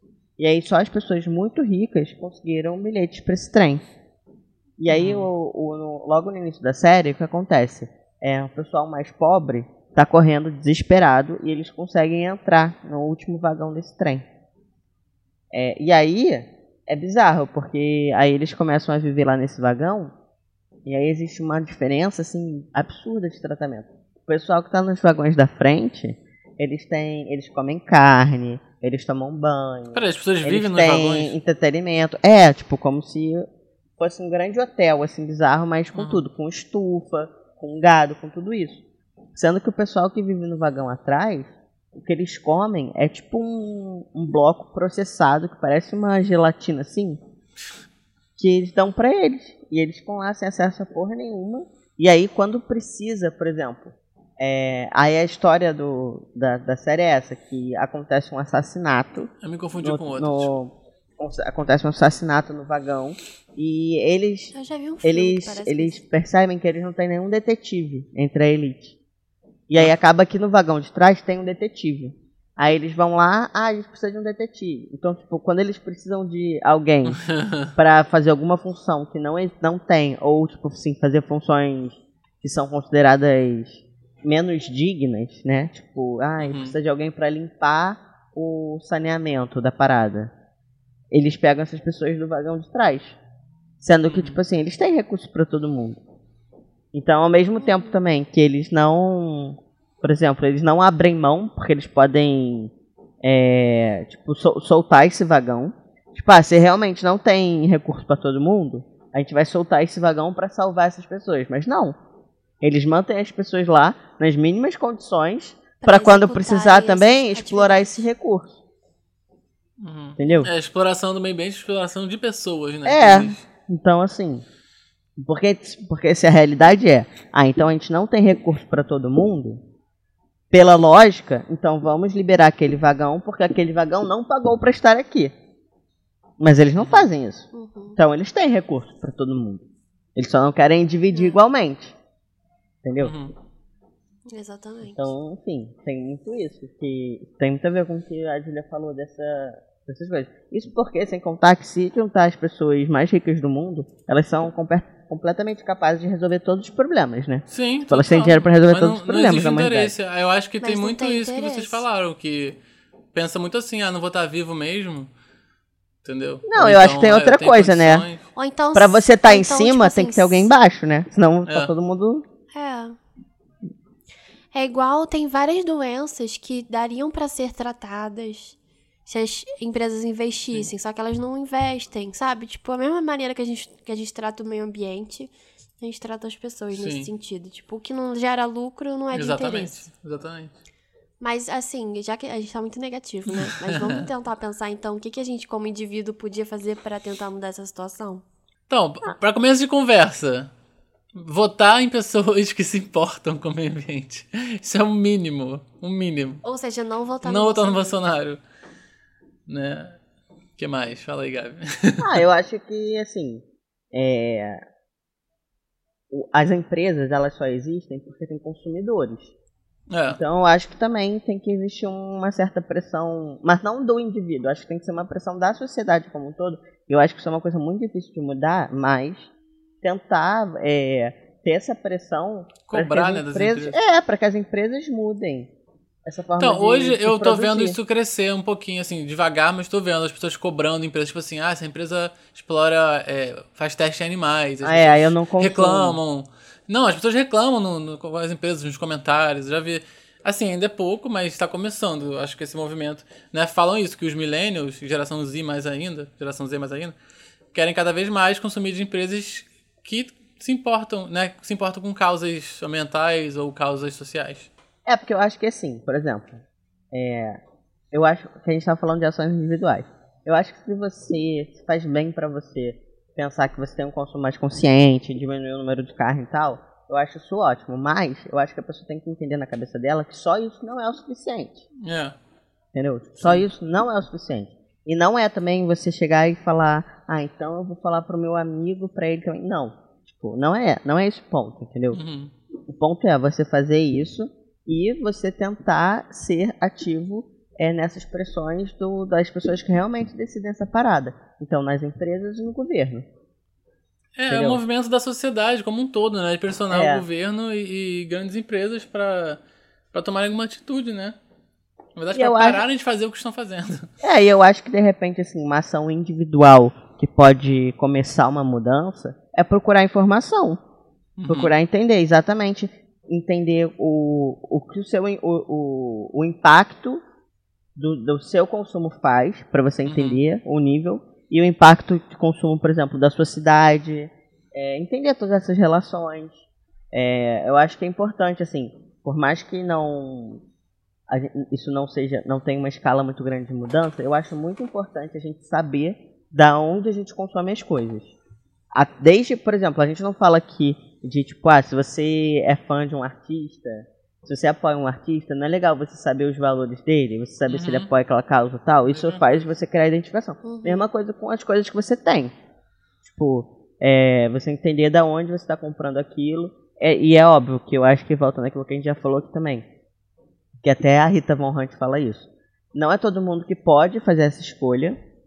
E aí só as pessoas muito ricas conseguiram bilhetes para esse trem. E aí o, o, no- logo no início da série, o que acontece? É o pessoal mais pobre tá correndo desesperado e eles conseguem entrar no último vagão desse trem. É, e aí é bizarro, porque aí eles começam a viver lá nesse vagão e aí existe uma diferença assim absurda de tratamento. O pessoal que tá nos vagões da frente, eles têm, eles comem carne, eles tomam banho, Peraí, as pessoas vivem nos vagões? entretenimento. É, tipo, como se fosse um grande hotel, assim, bizarro, mas com Uhum. tudo, com estufa, com gado, com tudo isso. Sendo que o pessoal que vive no vagão atrás, o que eles comem é tipo um, um bloco processado que parece uma gelatina assim, que eles dão pra eles. E eles ficam lá sem acesso a porra nenhuma. E aí, quando precisa, por exemplo, é, aí a história do, da, da série é essa, que acontece um assassinato Eu me confundi no- com outro. no- acontece um assassinato no vagão e eles Eu já vi um filme que eles eles percebem que eles não têm nenhum detetive entre a elite. E aí acaba que no vagão de trás tem um detetive. Aí eles vão lá, ah, a gente precisa de um detetive. Então, tipo, quando eles precisam de alguém pra fazer alguma função que não não tem ou tipo assim, fazer funções que são consideradas menos dignas, né? Tipo, ah, a gente Uhum. precisa de alguém pra limpar o saneamento da parada. Eles pegam essas pessoas do vagão de trás. Sendo que, tipo assim, eles têm recursos pra todo mundo. Então, ao mesmo tempo também que eles não. Por exemplo, eles não abrem mão, porque eles podem. é, tipo, sol- soltar esse vagão. Tipo, ah, se realmente não tem recurso pra todo mundo, a gente vai soltar esse vagão pra salvar essas pessoas. Mas não. Eles mantêm as pessoas lá nas mínimas condições pra quando precisar também explorar atividades. esse recurso. Uhum. Entendeu? É, exploração do meio ambiente, exploração de pessoas, né? É. Então, assim. Porque, porque se a realidade é, ah, então a gente não tem recurso para todo mundo, pela lógica, então vamos liberar aquele vagão, porque aquele vagão não pagou para estar aqui. Mas eles não fazem isso. Uhum. Então eles têm recurso para todo mundo. Eles só não querem dividir É. igualmente. Entendeu? Uhum. Exatamente. Então, enfim, tem muito isso. Que tem muito a ver com o que a Julia falou dessa, dessas coisas. Isso porque, sem contar que se juntar as pessoas mais ricas do mundo, elas são completamente capazes de resolver todos os problemas, né? Sim. Tipo, elas têm dinheiro pra resolver Mas todos não, os problemas Não da humanidade. interesse. Eu acho que Mas tem muito tem isso que vocês interesse. falaram, que pensa muito assim, ah, não vou estar vivo mesmo. Entendeu? Não, Ou eu acho então, que tem ah, eu outra coisa, né? Ou então. Pra você estar em então, cima, tipo tem assim, que ter alguém embaixo, né? Senão tá É. todo mundo. É. É igual, tem várias doenças que dariam pra ser tratadas se as empresas investissem, só que elas não investem, sabe? Tipo, a mesma maneira que a gente, que a gente trata o meio ambiente, a gente trata as pessoas Sim. nesse sentido. Tipo, o que não gera lucro não é de Exatamente. interesse. Exatamente. Mas, assim, já que a gente tá muito negativo, né? Mas vamos tentar pensar, então, o que, que a gente, como indivíduo, podia fazer pra tentar mudar essa situação? Então, pra começo de conversa, votar em pessoas que se importam com o meio ambiente. Isso é o mínimo. O mínimo. Ou seja, não votar não no votar no Bolsonaro. Né? O que mais? Fala aí, Gabi. Ah, eu acho que, assim. É... As empresas, elas só existem porque tem consumidores. É. Então eu acho que também tem que existir uma certa pressão, mas não do indivíduo, acho que tem que ser uma pressão da sociedade como um todo. Eu acho que isso é uma coisa muito difícil de mudar, mas tentar é, ter essa pressão Cobrar, né, das empresas, empresas. É, para que as empresas mudem essa forma Então, de hoje se eu tô produzir. vendo isso crescer um pouquinho, assim, devagar, mas tô vendo as pessoas cobrando empresas, tipo assim, ah, essa empresa explora, é, faz teste em animais. Ah, é, aí eu não consumo. reclamam. Não, as pessoas reclamam no, no- com as empresas, nos comentários, eu já vi. Assim, ainda é pouco, mas está começando, acho que esse movimento, né, falam isso, que os millennials, geração Z mais ainda, geração Z mais ainda, querem cada vez mais consumir de empresas que se importam, né, se importam com causas ambientais ou causas sociais. É, porque eu acho que assim, por exemplo, é, eu acho que a gente estava falando de ações individuais. Eu acho que se você se faz bem pra você pensar que você tem um consumo mais consciente, diminuir o número de carro e tal, eu acho isso ótimo. Mas eu acho que a pessoa tem que entender na cabeça dela que só isso não é o suficiente. É. Entendeu? Só isso não é o suficiente. E não é também você chegar e falar, ah, então eu vou falar pro meu amigo, pra ele também. Não. Tipo, não é, não é esse ponto, entendeu? Uhum. O ponto é você fazer isso e você tentar ser ativo é, nessas pressões do, das pessoas que realmente decidem essa parada. Então, nas empresas e no governo. É, é o movimento da sociedade como um todo, né? De pressionar É. governo e, e grandes empresas pra tomarem alguma atitude, né? Na verdade, pra eu acho- pararem de fazer o que estão fazendo. É, e eu acho que de repente, assim, uma ação individual que pode começar uma mudança é procurar informação. Uhum. Procurar entender, exatamente. Entender o, o que o seu o, o, o impacto do, do seu consumo faz, para você Uhum. entender o nível, e o impacto de consumo, por exemplo, da sua cidade. é, entender todas essas relações. É, eu acho que é importante, assim, por mais que não isso não seja não tenha uma escala muito grande de mudança, eu acho muito importante a gente saber da onde a gente consome as coisas. A- desde, por exemplo, a gente não fala aqui de tipo, ah, se você é fã de um artista, se você apoia um artista, não é legal você saber os valores dele, você saber se ele Uhum. apoia aquela causa ou tal. Isso Uhum. faz você criar identificação. Uhum. Mesma coisa com as coisas que você tem. Tipo, é, você entender da onde você está comprando aquilo. É, e é óbvio que eu acho que volta naquilo que a gente já falou aqui também. Que até a Rita Von Hunt fala isso. Não é todo mundo que pode fazer essa escolha.